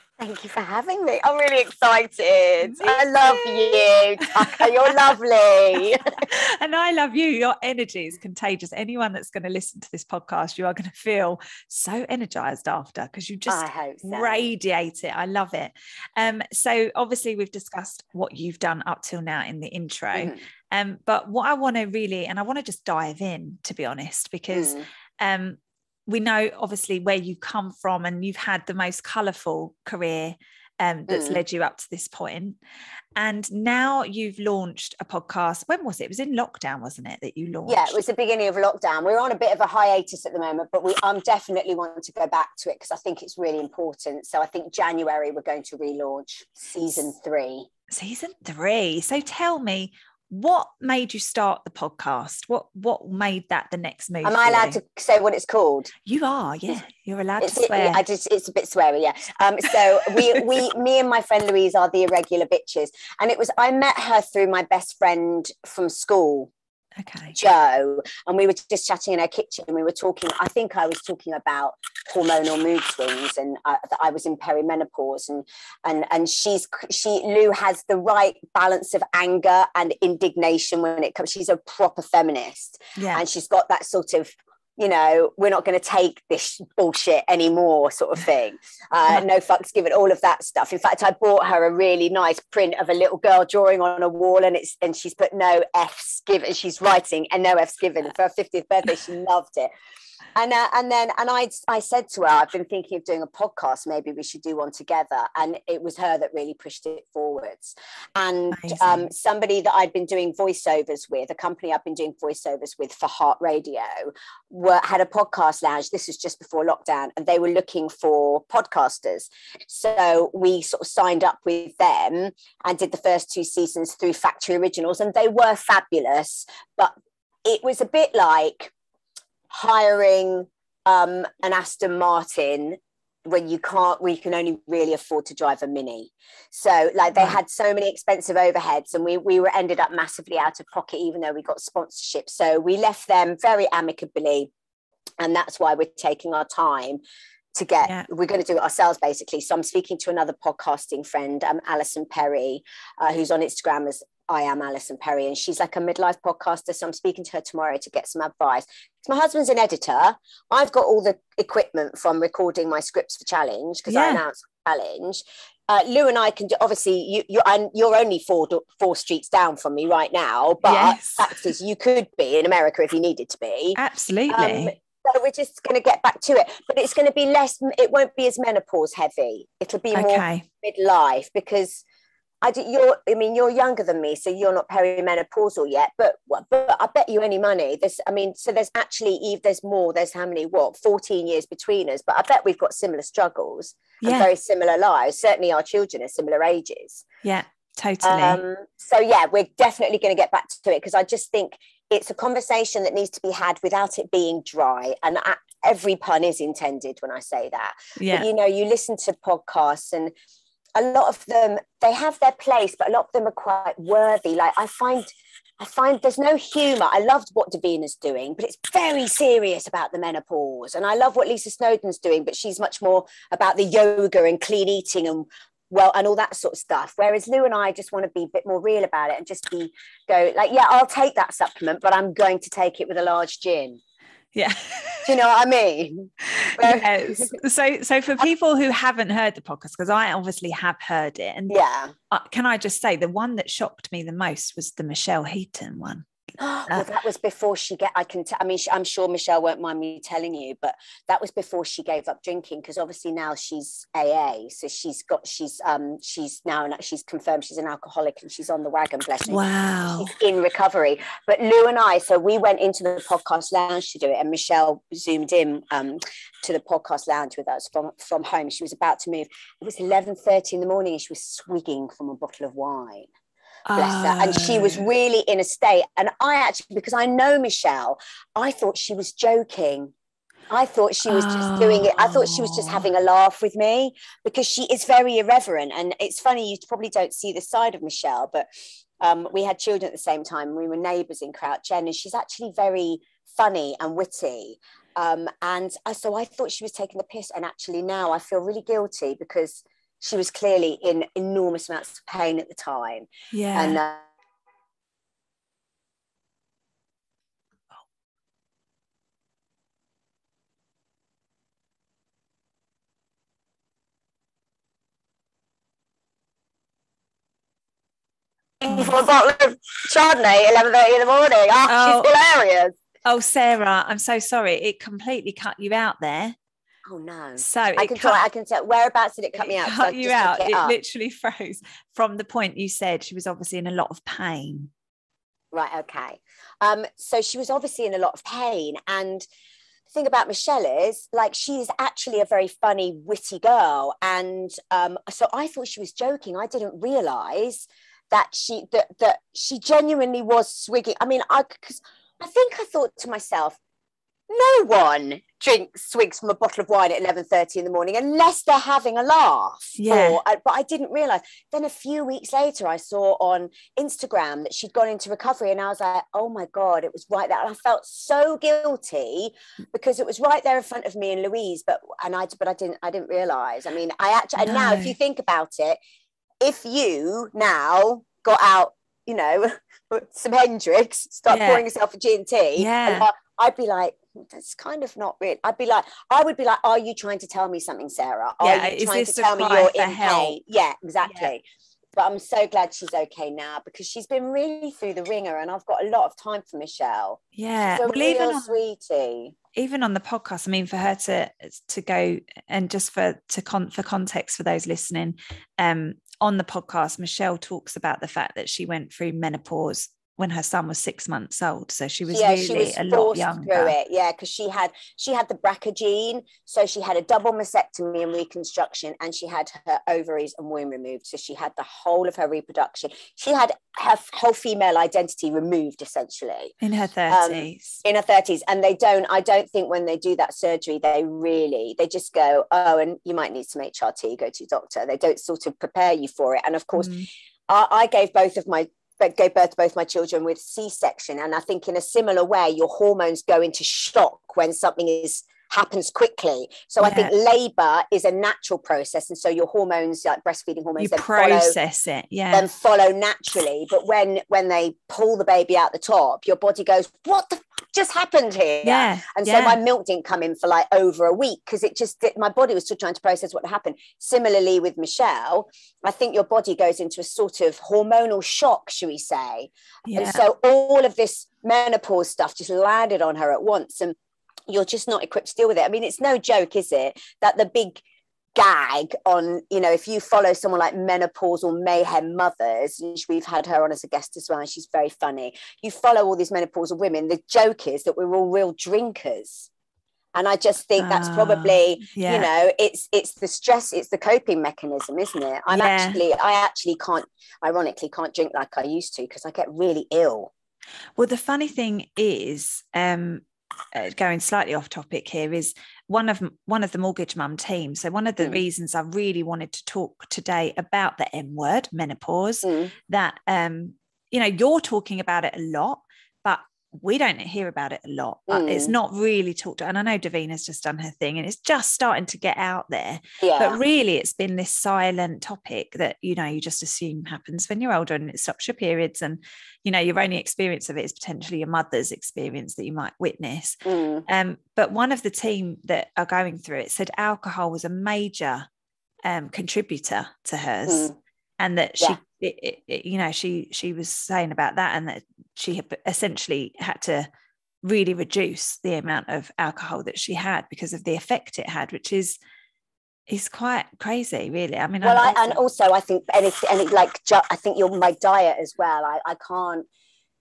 Thank you for having me. I'm really excited. Me I love you, Tucker. You're lovely. and I love you. Your energy is contagious. Anyone that's going to listen to this podcast, you are going to feel so energized after because you just so. radiate it. I love it. Um, so obviously we've discussed what you've done up till now in the intro. Mm. Um, but what I want to really, and I want to just dive in, to be honest, because mm. um we know obviously where you've come from and you've had the most colourful career um, that's mm. led you up to this point. And now you've launched a podcast. When was it? It was in lockdown, wasn't it? That you launched? Yeah, it was the beginning of lockdown. We're on a bit of a hiatus at the moment, but we I'm definitely wanting to go back to it because I think it's really important. So I think January we're going to relaunch season three. Season three. So tell me, what made you start the podcast? What what made that the next move am i allowed to say what it's called? You are yeah. You're allowed it's, to swear. I just it's a bit sweary yeah. Um so we we me and my friend louise are the irregular bitches. And it was i met her through my best friend from school okay. Joe, and we were just chatting in her kitchen. We were talking. I think I was talking about hormonal mood swings, and uh, I, I was in perimenopause, and and and she's she Lou has the right balance of anger and indignation when it comes. She's a proper feminist, yeah, and she's got that sort of you know, we're not going to take this bullshit anymore, sort of thing. Uh, no fucks given, all of that stuff. In fact, I bought her a really nice print of a little girl drawing on a wall, and it's and she's put no F's given. She's writing and no F's given for her 50th birthday. She loved it and uh, and then and I I said to her, I've been thinking of doing a podcast. Maybe we should do one together. And it was her that really pushed it forwards. And um, somebody that I'd been doing voiceovers with, a company I've been doing voiceovers with for Heart Radio, were, had a podcast lounge. This was just before lockdown, and they were looking for podcasters. So we sort of signed up with them and did the first two seasons through Factory Originals, and they were fabulous. But it was a bit like hiring um, an Aston Martin when you can't we can only really afford to drive a mini. So like they had so many expensive overheads and we we were ended up massively out of pocket even though we got sponsorship. So we left them very amicably and that's why we're taking our time to get yeah. we're going to do it ourselves basically. So i'm speaking to another podcasting friend um, alison perry uh, who's on instagram as I am Alison Perry, and she's like a midlife podcaster. So I'm speaking to her tomorrow to get some advice. My husband's an editor. I've got all the equipment from recording my scripts for Challenge because yeah. I announced Challenge. Uh, Lou and I can do, obviously you you and you're only four four streets down from me right now, but yes. fact is you could be in America if you needed to be. Absolutely. Um, so we're just going to get back to it, but it's going to be less. It won't be as menopause heavy. It'll be more okay. midlife because I do, you're, I mean, you're younger than me, so you're not perimenopausal yet. But but I bet you any money. There's, I mean, so there's actually, Eve, there's more. There's how many? What, 14 years between us? But I bet we've got similar struggles yeah. and very similar lives. Certainly, our children are similar ages. Yeah, totally. Um, so yeah, we're definitely going to get back to it because I just think it's a conversation that needs to be had without it being dry. And every pun is intended when I say that. Yeah. But, you know, you listen to podcasts and a lot of them they have their place, but a lot of them are quite worthy. Like I find I find there's no humor. I loved what Davina's doing, but it's very serious about the menopause. And I love what Lisa Snowdon's doing, but she's much more about the yoga and clean eating and well and all that sort of stuff. Whereas Lou and I just want to be a bit more real about it and just be go like, yeah, I'll take that supplement, but I'm going to take it with a large gin. Yeah. Do you know what I mean? yes. So, so for people who haven't heard the podcast, because I obviously have heard it, and yeah, can I just say the one that shocked me the most was the Michelle Heaton one. well, that was before she get. I can. T- I mean, I'm sure Michelle won't mind me telling you, but that was before she gave up drinking because obviously now she's AA, so she's got. She's um. She's now she's confirmed she's an alcoholic and she's on the wagon. Bless Wow. She's in recovery. But Lou and I, so we went into the podcast lounge to do it, and Michelle zoomed in um to the podcast lounge with us from from home. She was about to move. It was 11:30 in the morning, and she was swigging from a bottle of wine bless her. And she was oh. really in a state. And I actually, because I know Michelle, I thought she was joking. I thought she was just doing it. I thought she was just having a laugh with me because she is very irreverent. And it's funny, you probably don't see the side of Michelle, but um, we had children at the same time. We were neighbours in Crouch End, and she's actually very funny and witty. Um, and I, so I thought she was taking the piss. And actually, now I feel really guilty because she was clearly in enormous amounts of pain at the time. Yeah. And uh, for a bottle of Chardonnay 11.30 in the morning. Oh, oh, she's hilarious. Oh, Sarah, I'm so sorry. It completely cut you out there. Oh no! So I can cut, tell. I can tell. Whereabouts did it cut it me out? Cut you out. It, it literally froze from the point you said she was obviously in a lot of pain. Right. Okay. Um. So she was obviously in a lot of pain, and the thing about Michelle is like she's actually a very funny, witty girl, and um. So I thought she was joking. I didn't realize that she that that she genuinely was swigging. I mean, I because I think I thought to myself, no one drinks swigs from a bottle of wine at 11.30 in the morning unless they're having a laugh yeah. Or, uh, but i didn't realize then a few weeks later i saw on instagram that she'd gone into recovery and i was like oh my god it was right there and i felt so guilty because it was right there in front of me and louise but and i but i didn't i didn't realize i mean i actually no. and now if you think about it if you now got out you know some Hendrick's start yeah. pouring yourself a gin tea, yeah. I'd be like, that's kind of not real. I'd be like, I would be like, are you trying to tell me something, Sarah? Are yeah, you trying to tell me you're in help? pain? Yeah, exactly. Yeah. But I'm so glad she's okay now because she's been really through the ringer, and I've got a lot of time for Michelle. Yeah, well, even on, sweetie. Even on the podcast, I mean, for her to to go and just for to con for context for those listening, um, on the podcast, Michelle talks about the fact that she went through menopause when her son was six months old. So she was yeah, really she was a lot younger. Through it, yeah, because she had she had the BRCA gene, so she had a double mastectomy and reconstruction, and she had her ovaries and womb removed. So she had the whole of her reproduction. She had her whole female identity removed essentially in her thirties. Um, in her thirties, and they don't. I don't think when they do that surgery, they really they just go, oh, and you might need some HRT. Go to your doctor. They don't sort of prepare you for it, and of course. Mm. I, I gave both of my but gave birth to both my children with c-section. And i think in a similar way your hormones go into shock when something is happens quickly. So yeah. i think labor is a natural process. And so your hormones like breastfeeding hormones you process follow, it yeah. then follow naturally. But when when they pull the baby out the top your body goes what the just happened here. Yeah. And yeah. so my milk didn't come in for like over a week because it just did, my body was still trying to process what happened. Similarly with Michelle, I think your body goes into a sort of hormonal shock, should we say? Yeah. And so all of this menopause stuff just landed on her at once. And you're just not equipped to deal with it. I mean, it's no joke, is it? That the big gag on you know if you follow someone like menopausal mayhem mothers we've had her on as a guest as well and she's very funny you follow all these menopausal women the joke is that we're all real drinkers and i just think that's probably uh, yeah. you know it's it's the stress it's the coping mechanism isn't it i'm yeah. actually i actually can't ironically can't drink like i used to because i get really ill well the funny thing is um uh, going slightly off topic here is one of one of the mortgage mum team so one of the mm. reasons i really wanted to talk today about the m word menopause mm. that um you know you're talking about it a lot we don't hear about it a lot. Mm. It's not really talked and I know Davina's just done her thing and it's just starting to get out there. Yeah. But really it's been this silent topic that, you know, you just assume happens when you're older and it stops your periods. And, you know, your only experience of it is potentially your mother's experience that you might witness. Mm. Um, but one of the team that are going through it said alcohol was a major um, contributor to hers. Mm. And that yeah. she it, it, you know she she was saying about that and that she had essentially had to really reduce the amount of alcohol that she had because of the effect it had which is is quite crazy really i mean well I, and also i think anything any like i think your my diet as well i i can't